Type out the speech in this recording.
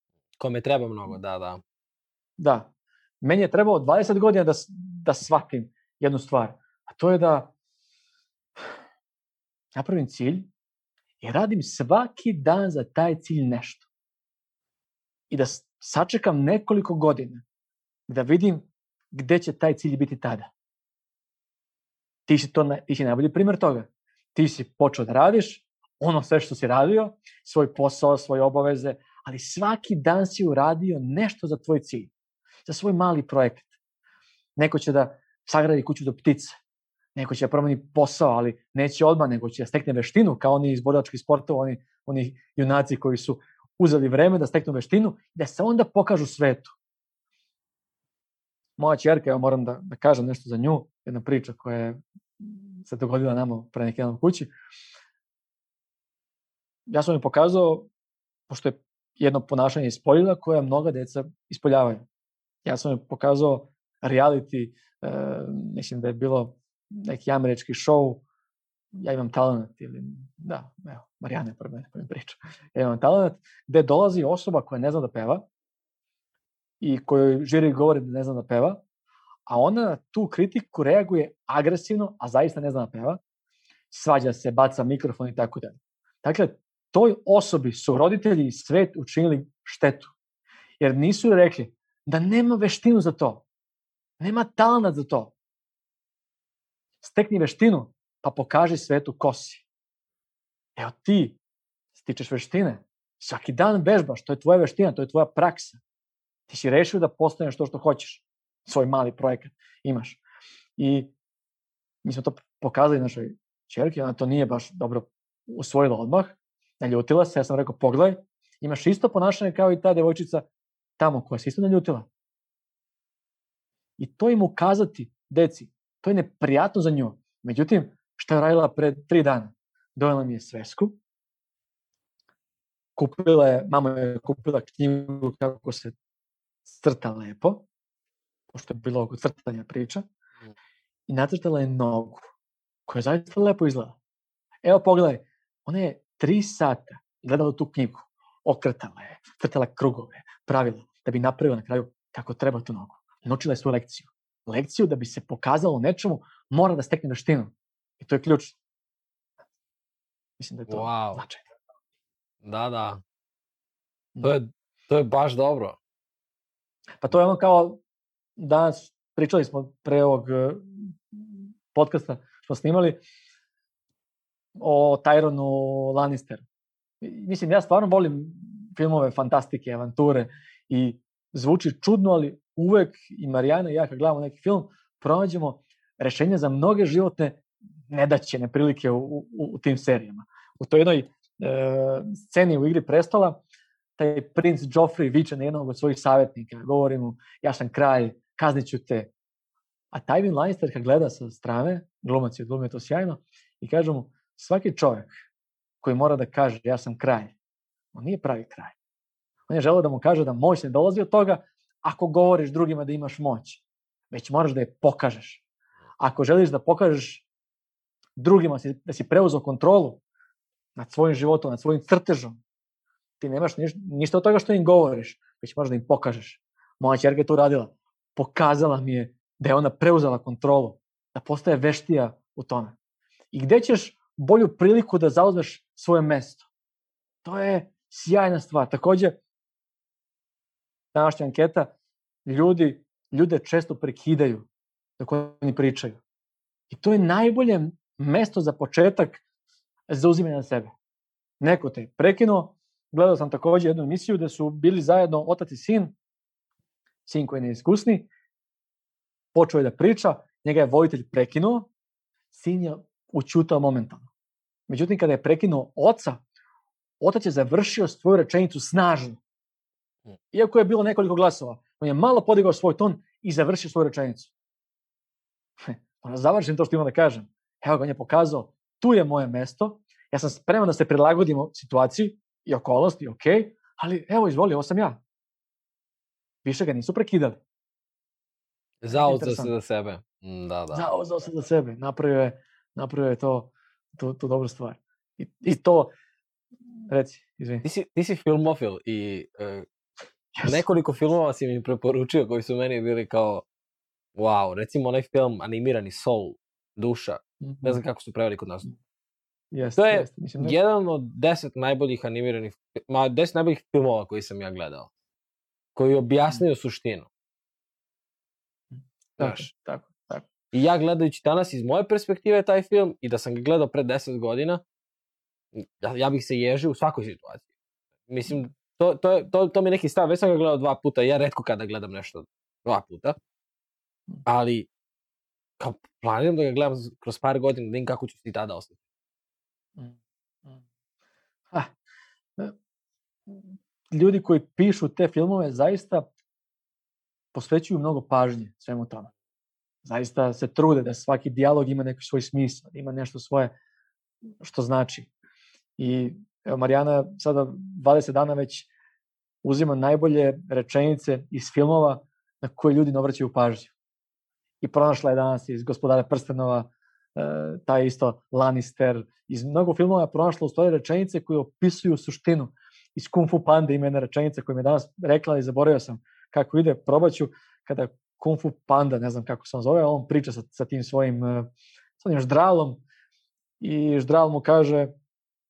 Kome treba mnogo, da, da. Da. Meni je trebalo 20 godina da, da shvatim jednu stvar. A to je da napravim cilj i radim svaki dan za taj cilj nešto. I da sačekam nekoliko godina da vidim gde će taj cilj biti tada. Ti si, to, ti si najbolji primjer toga. Ti si počeo da radiš ono sve što si radio, svoj posao, svoje obaveze, ali svaki dan si uradio nešto za tvoj cilj, za svoj mali projekat. Neko će da sagradi kuću do ptice, neko će da promeni posao, ali neće odmah, nego će da stekne veštinu, kao oni iz borilačkih sportova, oni, oni junaci koji su uzeli vreme da steknu veštinu, da se onda pokažu svetu. Moja čerka, evo moram da, da kažem nešto za nju, jedna priča koja je se dogodila nama pre neki dan u kući. Ja sam joj pokazao, pošto je jedno ponašanje ispoljila koja mnoga deca ispoljavaju. Ja sam joj pokazao reality, e, mislim da je bilo neki američki show, ja imam talent ili, da, evo, Marijana je prvo mene pa mi priča. Ja imam talent, gde dolazi osoba koja ne zna da peva i kojoj žiri govori da ne zna da peva, a ona na tu kritiku reaguje agresivno, a zaista ne zna da peva, svađa se, baca mikrofon i tako dalje. Dakle, toj osobi su roditelji i svet učinili štetu. Jer nisu rekli da nema veštinu za to. Nema talent za to. Stekni veštinu, pa pokaži svetu ko si. Evo ti stičeš veštine. Svaki dan vežbaš, to je tvoja veština, to je tvoja praksa. Ti si rešio da postaneš to što hoćeš. Svoj mali projekat imaš. I mi smo to pokazali našoj čerki, ona to nije baš dobro usvojila odmah, naljutila se, ja sam rekao, pogledaj, imaš isto ponašanje kao i ta devojčica tamo koja se isto naljutila. I to im ukazati deci, to je neprijatno za nju. Međutim, šta je radila pre tri dana? Dojela mi je svesku, kupila je, mama je kupila knjigu kako se crta lepo, pošto je bilo oko crtanja priča, i nacrtala je nogu, koja zaista lepo izgleda. Evo pogledaj, ona je tri sata gledala tu knjigu, okretala je, crtala krugove, pravila, da bi napravila na kraju kako treba tu nogu. Naučila je svoju lekciju. Lekciju da bi se pokazalo nečemu, mora da stekne veštinu. I to je ključ. Mislim da je to Wow. značajno. Da, da. To je, to je baš dobro. Pa to je ono kao danas pričali smo pre ovog eh, podcasta što snimali o Tyronu Lannisteru. Mislim, ja stvarno volim filmove fantastike, avanture i zvuči čudno, ali uvek i Marijana i ja kad gledamo neki film, pronađemo rešenja za mnoge životne nedaće, neprilike u, u, u tim serijama. U toj jednoj e, sceni u Igri prestola, taj princ Joffrey viče na jednog od svojih savjetnika, govori mu, ja sam kralj, kazniću te. A Tywin Lannister kad gleda sa strane, glumac je glumio to sjajno, i kaže mu, svaki čovjek koji mora da kaže ja sam kralj, on nije pravi kralj. On je želeo da mu kaže da moć ne dolazi od toga ako govoriš drugima da imaš moć, već moraš da je pokažeš. Ako želiš da pokažeš drugima da si preuzeo kontrolu nad svojim životom, nad svojim crtežom, ti nemaš niš, ništa od toga što im govoriš, već možeš da im pokažeš. Moja čerka je to uradila. Pokazala mi je da je ona preuzela kontrolu, da postaje veštija u tome. I gde ćeš bolju priliku da zauzmeš svoje mesto? To je sjajna stvar. Takođe, današnja anketa, ljudi, ljude često prekidaju dok oni pričaju. I to je najbolje mesto za početak zauzimanja sebe. Neko te je prekinuo, gledao sam takođe jednu emisiju gde su bili zajedno otac i sin, sin koji je neiskusni, počeo je da priča, njega je vojitelj prekinuo, sin je učutao momentalno. Međutim, kada je prekinuo oca, otac je završio svoju rečenicu snažno. Iako je bilo nekoliko glasova, on je malo podigao svoj ton i završio svoju rečenicu. Ona završim to što imam da kažem. Evo ga, on je pokazao, tu je moje mesto, ja sam spreman da se prilagodimo situaciji i okolnosti, ok, ali evo, izvoli, ovo sam ja. Više ga nisu prekidali. Zauzeo se za sebe. Mm, Da, da. Zauzeo se za sebe. Napravio je, napravio je to, to, to dobru stvar. I, I to, reci, izvini. Ti si, ti si filmofil i uh, Yes. nekoliko filmova si mi preporučio koji su meni bili kao wow, recimo onaj film animirani Soul, Duša, ne znam kako su preveli kod nas. Jeste, To je jeste, mislim da- Jedan od deset najboljih animiranih, ma deset najboljih filmova koji sam ja gledao, koji objasnio suštinu. Tako, Znaš, tako, tako. I ja gledajući danas iz moje perspektive taj film i da sam ga gledao pre 10 godina, ja, ja bih se ježio u svakoj situaciji. Mislim, to, to, je- to, to mi je neki stav. Već sam ga gledao dva puta, ja redko kada gledam nešto dva puta, ali kao planiram da ga gledam kroz par godina, da vidim kako ću ti tada ostati. Mm, mm. Ah, e, ljudi koji pišu te filmove zaista posvećuju mnogo pažnje svemu tome. Zaista se trude da svaki dijalog ima neki svoj smisao, da ima nešto svoje što znači. I evo, Marijana sada 20 dana već uzima najbolje rečenice iz filmova na koje ljudi ne obraćaju pažnju. I pronašla je danas iz Gospodara prstenova e, taj isto Lannister, iz mnogo filmova je pronašla u stvari rečenice koje opisuju suštinu. Iz Kung Fu Panda ima jedna rečenica koju mi je danas rekla i zaboravio sam kako ide, probaću kada Kung Fu Panda, ne znam kako se on zove, on priča sa, sa tim svojim e, sa onim ždralom i ždral mu kaže